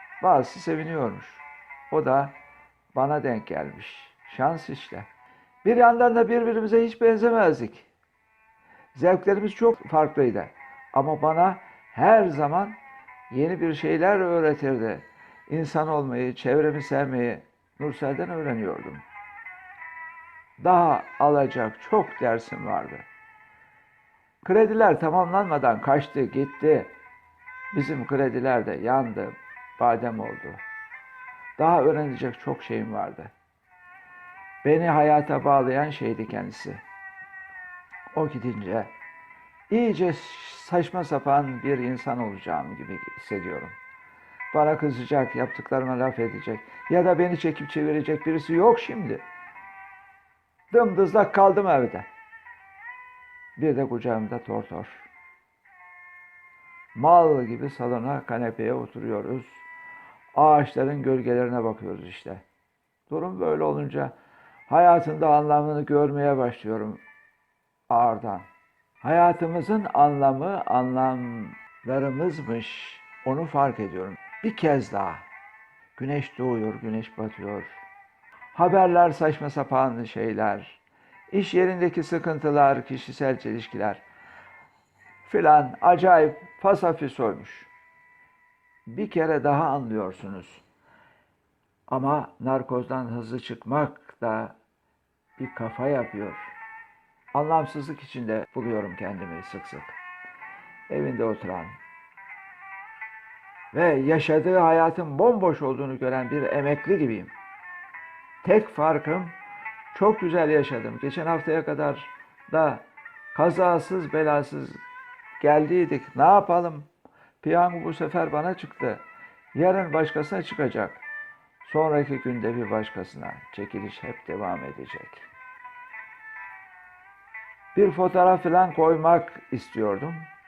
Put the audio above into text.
Bazısı seviniyormuş. O da bana denk gelmiş. Şans işte. Bir yandan da birbirimize hiç benzemezdik. Zevklerimiz çok farklıydı. Ama bana her zaman yeni bir şeyler öğretirdi. İnsan olmayı, çevremi sevmeyi Nursel'den öğreniyordum. Daha alacak çok dersim vardı. Krediler tamamlanmadan kaçtı, gitti. Bizim krediler de yandı, badem oldu. Daha öğrenecek çok şeyim vardı. Beni hayata bağlayan şeydi kendisi. O gidince iyice saçma sapan bir insan olacağım gibi hissediyorum. Bana kızacak, yaptıklarıma laf edecek ya da beni çekip çevirecek birisi yok şimdi. Dımdızlak kaldım evde. Bir de kucağımda tortor. Mal gibi salona, kanepeye oturuyoruz. Ağaçların gölgelerine bakıyoruz işte. Durum böyle olunca hayatında anlamını görmeye başlıyorum ağırdan. Hayatımızın anlamı anlamlarımızmış. Onu fark ediyorum. Bir kez daha. Güneş doğuyor, güneş batıyor. Haberler saçma sapan şeyler. İş yerindeki sıkıntılar, kişisel çelişkiler filan acayip fasafis olmuş. Bir kere daha anlıyorsunuz. Ama narkozdan hızlı çıkmak da bir kafa yapıyor. Anlamsızlık içinde buluyorum kendimi sık sık. Evinde oturan ve yaşadığı hayatın bomboş olduğunu gören bir emekli gibiyim. Tek farkım çok güzel yaşadım. Geçen haftaya kadar da kazasız belasız geldiydik. Ne yapalım? Piyango bu sefer bana çıktı. Yarın başkasına çıkacak. Sonraki günde bir başkasına. Çekiliş hep devam edecek. Bir fotoğraf falan koymak istiyordum.